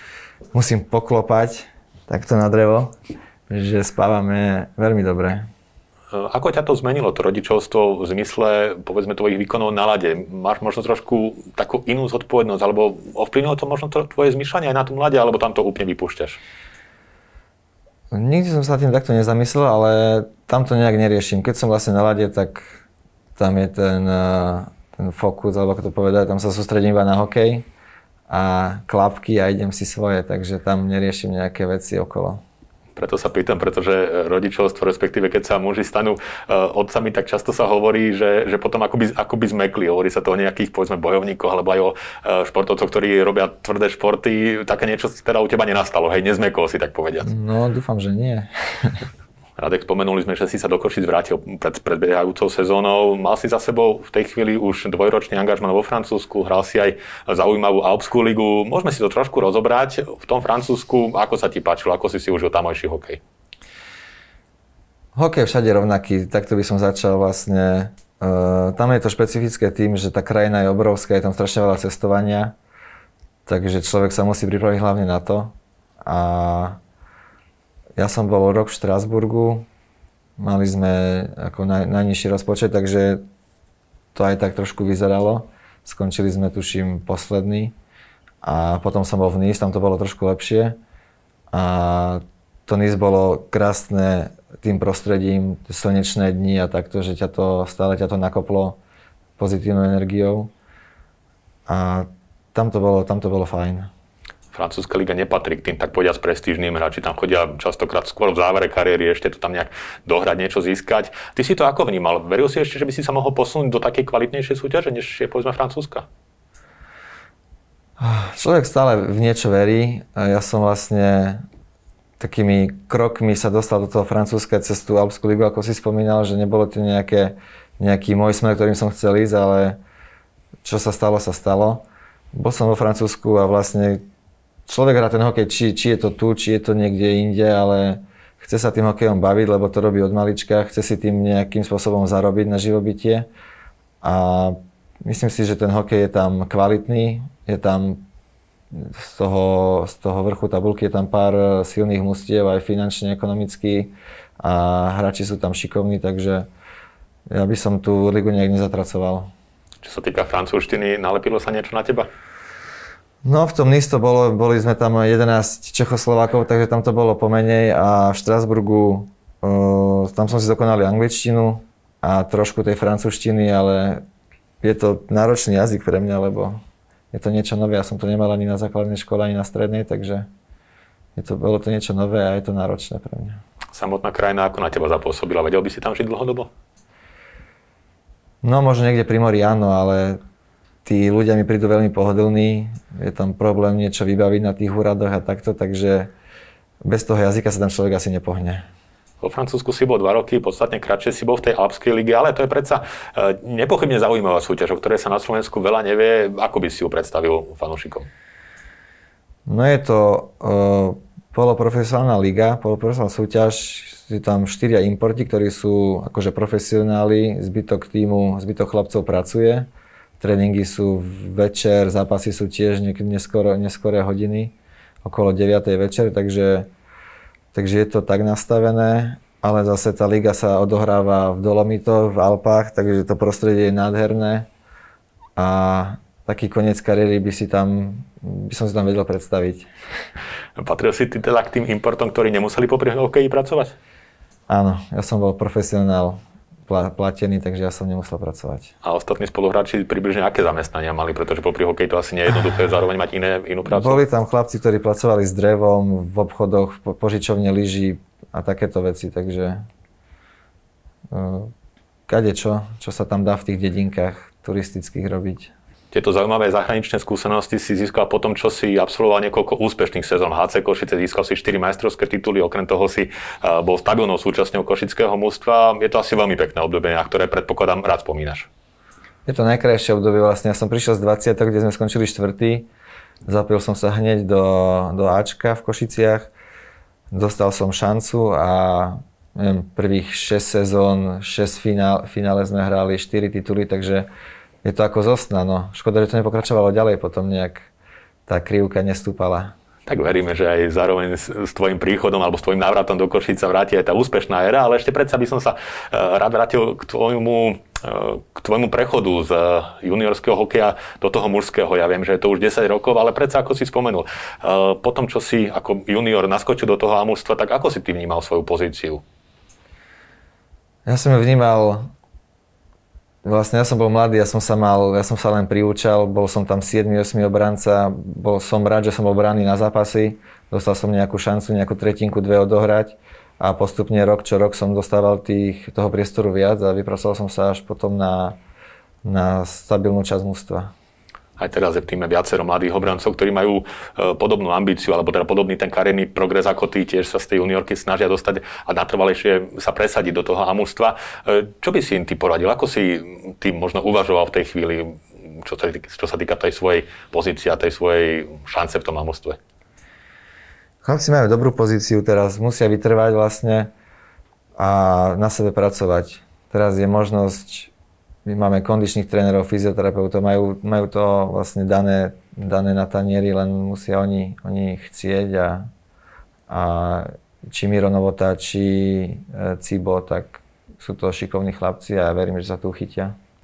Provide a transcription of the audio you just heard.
Musím poklopať takto na drevo, že spávame veľmi dobre. Ako ťa to zmenilo, to rodičovstvo v zmysle, povedzme, tvojich výkonov na lade? Máš možno trošku takú inú zodpovednosť, alebo ovplyvnilo to možno to, tvoje zmyšľanie aj na tom lade, alebo tam to úplne vypúšťaš? Nikdy som sa tým takto nezamyslel, ale tam to nejak neriešim. Keď som vlastne na lade, tak tam je ten, eh, ten fokus, alebo ako to povedať, tam sa sústredím iba na hokej a klapky a idem si svoje, takže tam neriešim nejaké veci okolo. Preto sa pýtam, pretože rodičovstvo, respektíve keď sa muži stanú uh, otcami, tak často sa hovorí, že, že potom akoby, akoby zmekli. Hovorí sa to o nejakých, povedzme, bojovníkoch, alebo aj o uh, športovcoch, ktorí robia tvrdé športy. Také niečo teda u teba nenastalo, hej, nezmekol si tak povediať. No, dúfam, že nie. Radek, spomenuli sme, že si sa do Košic vrátil pred predbiehajúcou sezónou. Mal si za sebou v tej chvíli už dvojročný angažman vo Francúzsku, hral si aj zaujímavú Alpskú ligu. Môžeme si to trošku rozobrať. V tom Francúzsku, ako sa ti páčilo, ako si si užil tamojší hokej? Hokej všade rovnaký, takto by som začal vlastne. Uh, tam je to špecifické tým, že tá krajina je obrovská, je tam strašne veľa cestovania, takže človek sa musí pripraviť hlavne na to. A ja som bol rok v Štrásburgu, mali sme ako naj, najnižší rozpočet, takže to aj tak trošku vyzeralo. Skončili sme, tuším, posledný. A potom som bol v Nice, tam to bolo trošku lepšie. A to Nice bolo krásne tým prostredím, slnečné dni a takto, že ťa to, stále ťa to nakoplo pozitívnou energiou. A tam to bolo, tam to bolo fajn francúzska liga nepatrí k tým tak povediať prestížným hráči. Tam chodia častokrát skôr v závere kariéry ešte to tam nejak dohrať, niečo získať. Ty si to ako vnímal? Veril si ešte, že by si sa mohol posunúť do takej kvalitnejšej súťaže, než je povedzme francúzska? Človek stále v niečo verí. Ja som vlastne takými krokmi sa dostal do toho francúzska cez tú Alpskú ligu, ako si spomínal, že nebolo to nejaké, nejaký môj smer, ktorým som chcel ísť, ale čo sa stalo, sa stalo. Bol som vo Francúzsku a vlastne človek hrá ten hokej, či, či je to tu, či je to niekde inde, ale chce sa tým hokejom baviť, lebo to robí od malička, chce si tým nejakým spôsobom zarobiť na živobytie. A myslím si, že ten hokej je tam kvalitný, je tam z toho, z toho vrchu tabulky je tam pár silných mustiev aj finančne, ekonomicky a hráči sú tam šikovní, takže ja by som tú ligu nejak nezatracoval. Čo sa týka francúzštiny, nalepilo sa niečo na teba? No v tom NIS to bolo, boli sme tam 11 Čechoslovákov, takže tam to bolo pomenej a v Štrasburgu uh, tam som si dokonali angličtinu a trošku tej francúzštiny, ale je to náročný jazyk pre mňa, lebo je to niečo nové. Ja som to nemal ani na základnej škole, ani na strednej, takže je to, bolo to niečo nové a je to náročné pre mňa. Samotná krajina ako na teba zapôsobila? Vedel by si tam žiť dlhodobo? No možno niekde pri mori áno, ale tí ľudia mi prídu veľmi pohodlní, je tam problém niečo vybaviť na tých úradoch a takto, takže bez toho jazyka sa tam človek asi nepohne. Vo Francúzsku si bol dva roky, podstatne kratšie si bol v tej Alpskej lige, ale to je predsa e, nepochybne zaujímavá súťaž, o ktorej sa na Slovensku veľa nevie. Ako by si ju predstavil fanúšikom? No je to uh, poloprofesionálna liga, poloprofesionálna súťaž, sú tam štyria importi, ktorí sú akože profesionáli, zbytok týmu, zbytok chlapcov pracuje tréningy sú večer, zápasy sú tiež niekedy neskoro, neskoré hodiny, okolo 9. večer, takže, takže je to tak nastavené, ale zase tá liga sa odohráva v Dolomitoch, v Alpách, takže to prostredie je nádherné a taký koniec kariéry by si tam, by som si tam vedel predstaviť. Patril si ty teda k tým importom, ktorí nemuseli popri hokeji pracovať? Áno, ja som bol profesionál platený, takže ja som nemusel pracovať. A ostatní spoluhráči približne aké zamestnania mali, pretože popri hokeji to asi nie je jednoduché zároveň mať iné, inú prácu? Boli tam chlapci, ktorí pracovali s drevom, v obchodoch, v požičovne lyží a takéto veci, takže uh, kade čo, čo sa tam dá v tých dedinkách turistických robiť. Tieto zaujímavé zahraničné skúsenosti si získal potom, čo si absolvoval niekoľko úspešných sezón HC Košice, získal si 4 majstrovské tituly, okrem toho si bol stabilnou súčasťou košického mústva. Je to asi veľmi pekné obdobie, na ktoré predpokladám rád spomínaš. Je to najkrajšie obdobie vlastne. Ja som prišiel z 20, kde sme skončili štvrtý Zapil som sa hneď do, do Ačka v Košiciach, dostal som šancu a neviem, prvých 6 sezón, 6 finál, finále sme hrali 4 tituly, takže je to ako zostna. No. Škoda, že to nepokračovalo ďalej, potom nejak tá krivka nestúpala. Tak veríme, že aj zároveň s, tvojim príchodom alebo s tvojim návratom do Košica vráti aj tá úspešná éra, ale ešte predsa by som sa uh, rád vrátil k tvojmu, uh, k tvojmu prechodu z juniorského hokeja do toho mužského. Ja viem, že je to už 10 rokov, ale predsa ako si spomenul, po tom, čo si ako junior naskočil do toho amústva, tak ako si ty vnímal svoju pozíciu? Ja som ju vnímal Vlastne ja som bol mladý, ja som sa mal, ja som sa len priúčal, bol som tam 7-8 obranca, bol som rád, že som bol braný na zápasy, dostal som nejakú šancu, nejakú tretinku, dve odohrať a postupne rok čo rok som dostával tých, toho priestoru viac a vypracoval som sa až potom na, na stabilnú časť mústva aj teraz je v týme viacero mladých obrancov, ktorí majú e, podobnú ambíciu, alebo teda podobný ten kariérny progres ako ty, tiež sa z tej juniorky snažia dostať a natrvalejšie sa presadiť do toho amústva. E, čo by si im ty poradil? Ako si ty možno uvažoval v tej chvíli, čo sa, čo sa týka tej svojej pozície a tej svojej šance v tom amústve? Chlapci majú dobrú pozíciu teraz, musia vytrvať vlastne a na sebe pracovať. Teraz je možnosť my máme kondičných trénerov, fyzioterapeutov, majú, majú to vlastne dané, dané na tanieri, len musia oni, oni chcieť a, a či Miro Novota, či e, Cibo, tak sú to šikovní chlapci a ja verím, že sa tu chytia.